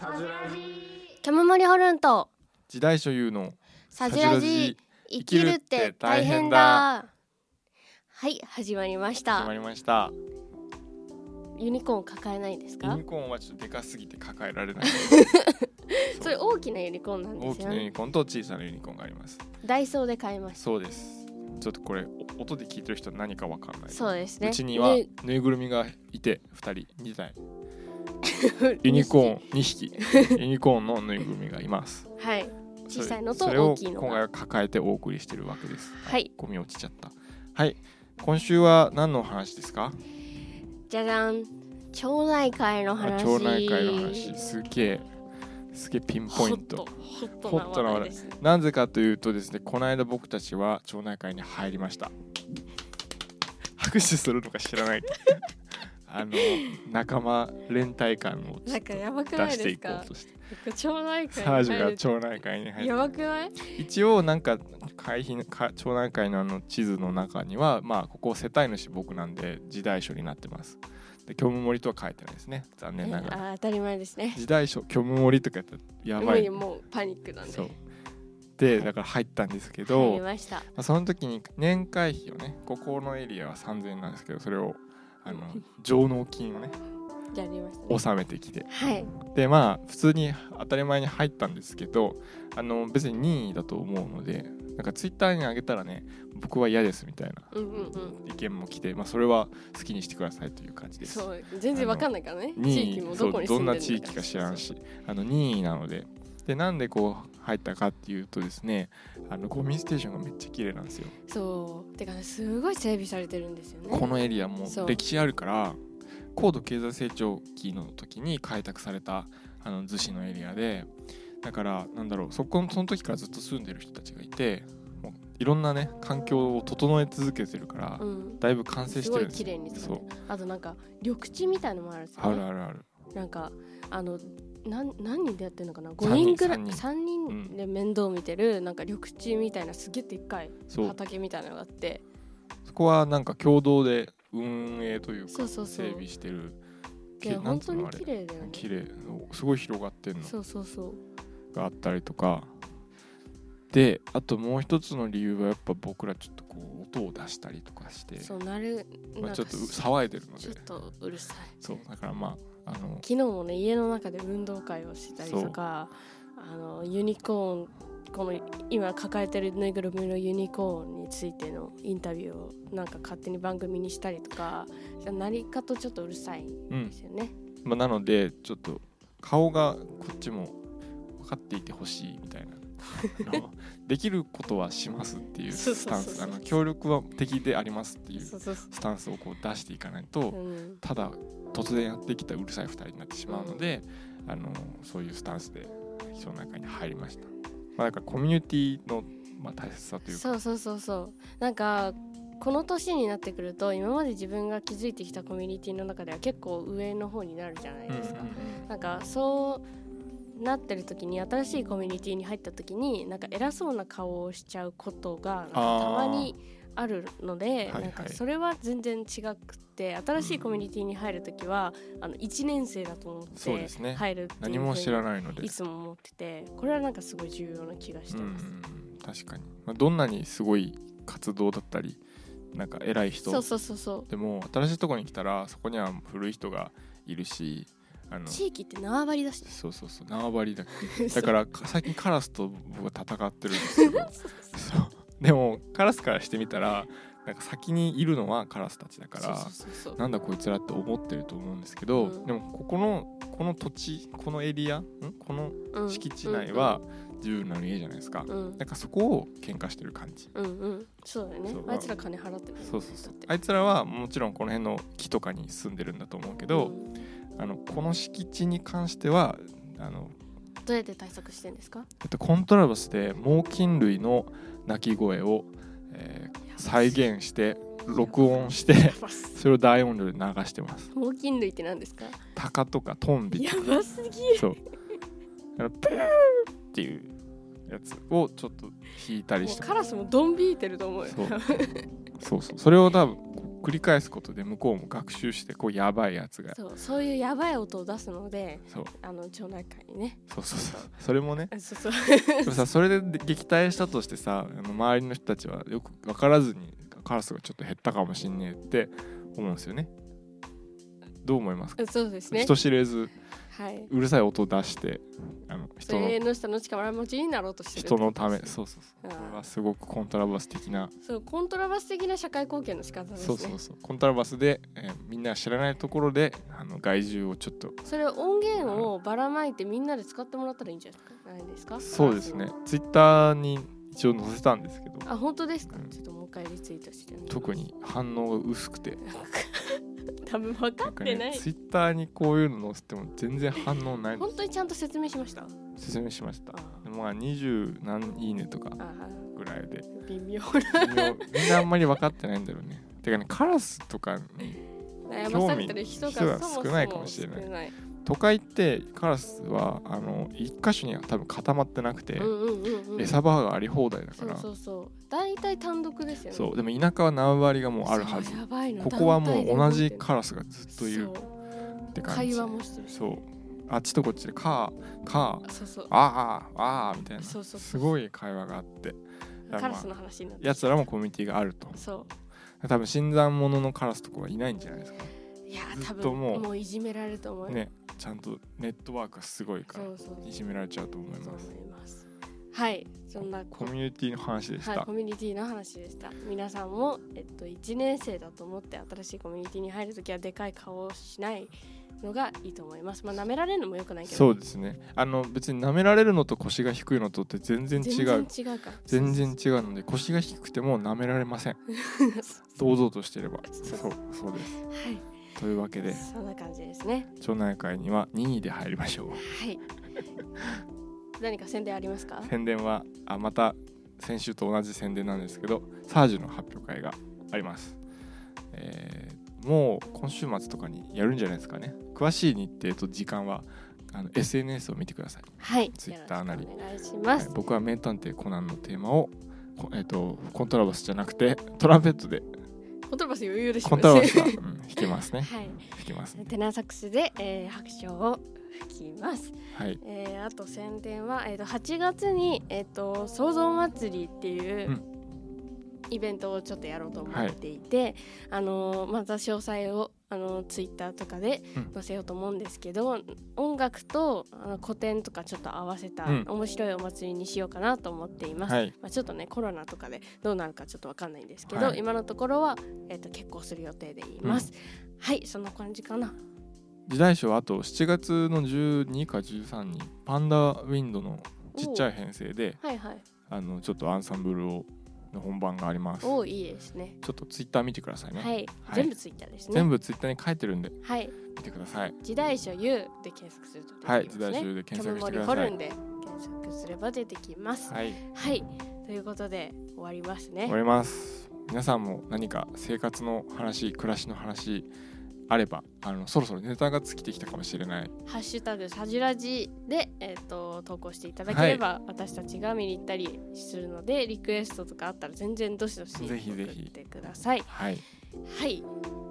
キャムマリホルンと時代所有のサジラジ生きるって大変だはい始まりまし始たまりましたユニコーン抱えないですユかニコーンはちょっとでかすぎて抱えられないそれ大きなユニコーンなんで大すきよなユねニコーンと小さなユニコーンがありますダイソーで買いましそうですちょっとこれお音で聞いてる人は何かわかんたないそうですねうちにはユぬいぐるみがいて2人2体 ユニコーン2 匹ユニコーンのぬいぐるみがいますはい小さいのとそれを大きいの今が回は抱えてお送りしてるわけですはいゴミ落ちちゃったはい今週は何の話ですかじゃじゃん町内会のあ話町内会の話すげえすげえピンポイントホットホットな話題ですねなぜかというとですねこの間僕たちは町内会に入りました 拍手するのか知らない あの仲間連帯感をちょなっんとかやばくな出いしですていこかうとして町内会にサー入ジュるが町内会に入やっばくないて一応なんか会費か町内会のあの地図の中にはまあここ世帯主僕なんで時代書になってますで虚無森とは書いてないですね残念ながあらー当たり前ですね時代書虚無森とかやったらやもばういもうパニックなんでそうでだから入ったんですけど、入りましたまあ、その時に年会費をねここのエリアは3000円なんですけどそれを あの上納金をねやりましたね納めてきてはいでまあ普通に当たり前に入ったんですけどあの別に任意だと思うのでなんかツイッターに上げたらね僕は嫌ですみたいなうんうんうん意見も来て、まあ、それは好きにしてくださいという感じですそう全然わかんないからね地任域意もそどこうにど住んんでなる地域か知らんしあの任意なのででなんでこう入ったかっていうとですねあのゴミステーションがめっちゃ綺麗なんですよそうてかねすごい整備されてるんですよねこのエリアもそう歴史あるから高度経済成長期の時に開拓されたあの逗子のエリアでだからなんだろうそこその時からずっと住んでる人たちがいてもういろんなね環境を整え続けてるから、うんだいぶ完す成してごるいんです綺よ麗にそ作っうてあとなんか緑地みたいのもあるんですあよるねあるあるなんかあのなん何人でやってるのかな人5人ぐらい三人3人で面倒見てるなんか緑地みたいなすげえでっかいそう畑みたいなのがあってそこはなんか共同で運営というかそうそうそう整備してるいやけなん本つう当のにあれ綺麗だよね綺麗すごい広がってんのそうそうそうがあったりとかであともう一つの理由はやっぱ僕らちょっとこう音を出したりとかして、そうなるまなあ、んちょかっと騒いでるのちょっでとうるさいそうだからまああの昨日もね家の中で運動会をしてたりとかあのユニコーンこの今抱えてるぬいぐるみのユニコーンについてのインタビューをなんか勝手に番組にしたりとか何かとちょっとうるさいんうんで、すよね、まあ、なのでちょっと顔がこっちも分かっていてほしいみたい なあのできることはしますっていうそうスそうタそうンそうスあの協力は敵でありますっていうそうスそうそ、タンスをこう出していかないううとん、ただ突然やってきたうるさい2人になってしまうので、あのそういうスタンスでその中に入りました、まあ、だからコミュニティのまあ大切さというかそうそうそうそうなんかこの年になってくると今まで自分が築いてきたコミュニティの中では結構上の方になるじゃないうんうでんうんすか、なんかそうなってる時に新しいコミュニティに入った時になんか偉そうな顔をしちゃうことがなんかたあーまにあるのでいはいなんかそれは全然違くって新しいコミュニティに入る時は、あの1年生だと思っそうてですね入るっていう何も知らないのふうでにいつも思っててこれはなんかすごい重要な気がしてうんうんます。うん確かに、まあ、どんなにすごい活動だったりなんか偉い人そうそうそうそうでも新しいところに来たらそこには古い人がいるしあの地域って縄張りだしそうそうそう縄張りだね だからか最近カラスと僕は戦ってるんですけどそうでもカラスからしてみたらなんか先にいるのはカラスたちだかそうらそうそうそうなんだこいつらって思ってると思うんですけど、うんでもここのこの土地このエリアんこのうん敷地内は自由な家じゃないですか、うんうんなんかそこを喧嘩してる感じ、うんうんそうだよねそうあいつら金払ってないそうそうそだうってあいつらはもちろんこの辺の木とかに住んでるんだと思うけど、うんあのこの敷地に関してはあのどうやって対策してんですかえっと、コントラバスで猛禽類の鳴き声を、えー再現して録音してやばすそれを大音量で流してます猛禽類って何ですかタカとかトンビやとかばすぎそうあのプーっていうやつをちょっと弾いたりもしうてカラスもドン引いてると思うよそうそうそうそれを多分繰り返すことで向こうも学習してこうやばいやつがそうそういうやばい音を出すのでそうあの町内会にねそうそうそうそれもねあそうそう でもさそれで撃退したとしてさあの周りの人たちはよく分からずにカラスがちょっと減ったかもしんねえって思うんですよねどう思いますか、そうですね人知れずはいうるさい音を出してあのそ人のれの下の力持ちになろうとしてる人のためそうそうそうあーこれはすごくコントラバス的な、そうコントラバス的な社会貢献の仕方ですそねうそうそうコントラバスで、えーみんなが知らないところであの害獣をちょっとそれを音源をばらまいてみんなで使ってもらったらいいんじゃないですかそうですねツイッターに一応載せたんですけどあ本当ですか、うんちょっともう一回リツイートしてみます特に反応が薄くて多分分かなっんかてない、ねツイッターにこういうの載せても全然反応ないんで本当にちゃんと説明しましたあす説明しましたでーもまあ20何いいねとかあぐら いでー微妙微妙みんなあんまり分かってないんだろうねてかねカラスとかにな悩まされてる人興味がそもそも人が少ないかもしれない少ない都会ってカラスはあの一箇所には多分固まってなくて、うんうんうんうん餌場があり放題だかそらうそうそう大体単独ですよねそうでも田舎は縄張りがもうあるはずそうやばいのここはもう同団体で動いてじるカラスがずっといるそうって感じ会話もしてるしそうあっちとこっちで「カーカーそうそうあーあーあー」みたいなそうそうそうすごい会話があってまあカラスの話になってやつらもコミュニティがあるとそ多分新参者のカラスとかはいないんじゃないですかういやーず多っと分ももうういじめられると思いますねちゃんとネットワークがすごいかそらうそういじめられちゃうと思いそうま思すいますはいそんなコミュニティの話でしはい、たコミュニティの話でした皆さんも、えっと、1年生だと思って新しいコミュニティに入るときはでかい顔をしないのがいいと思いますまあ舐められるのもよくないけどそうですねあの別に舐められるのと腰が低いのとって全然違全然う違うから全然違うので腰が低くても舐められません堂々としてればそうそうですはというわけいでそんな感じですね町内会には任意で入りましょうはい 何か宣伝ありますか宣伝はあまた先週と同じ宣伝なんですけどサージュの発表会があります、えーもう今週末とかにやるんじゃないですかね詳しい日程と時間はあの SNS を見てくださいはいツイッターなりよろしくお願いしますはい僕は名探偵コナンのテーマをこえっ、とコントラバスじゃなくてトランペットでコントラバス余裕でしコントラバ スはが、うん弾けますねい弾けますねテナーサックスで、えー、拍手を吹きますはいえーあと宣伝は、えー、と8月に、えーと「創造祭り」っていう、うんイベントをちょっとやろうと思っていて、あのーまた詳細をあのツイッター Twitter とかでうん載せようと思うんですけど、音楽とあの古典とかちょっと合わせたうん面白いお祭りにしようかなと思っています。はいまあ、ちょっとねコロナとかでどうなるかちょっとわかんないんですけど、はい今のところは、えー、と結構する予定でいます。はいそんな感じかな。時代賞はあと7月の12か13にパンダウィンドのちっちゃい編成ではいはい。あのちょっとアンサンブルをの本番がありますちょおーいいですね。っとツイッター見てくださいね、はい、はい全部ツイッターですね。全部ツイッターに書いてるんではい、見てください時代書 U で検索すると出てきますね。はい時代集で検索してくださキャメモリホルンいで検索すれば出てきます。はい、はいということで終わりますね終わ。ります皆さんも何か生活の話暮らしの話あればあのそろそろネタが尽きてきたかもしれないハッシュタグサジラジでえっ、と投稿していただければ、私たちが見に行ったりするのでリクエストとかあったら全然どしどし送ぜひぜひってください。はいはい、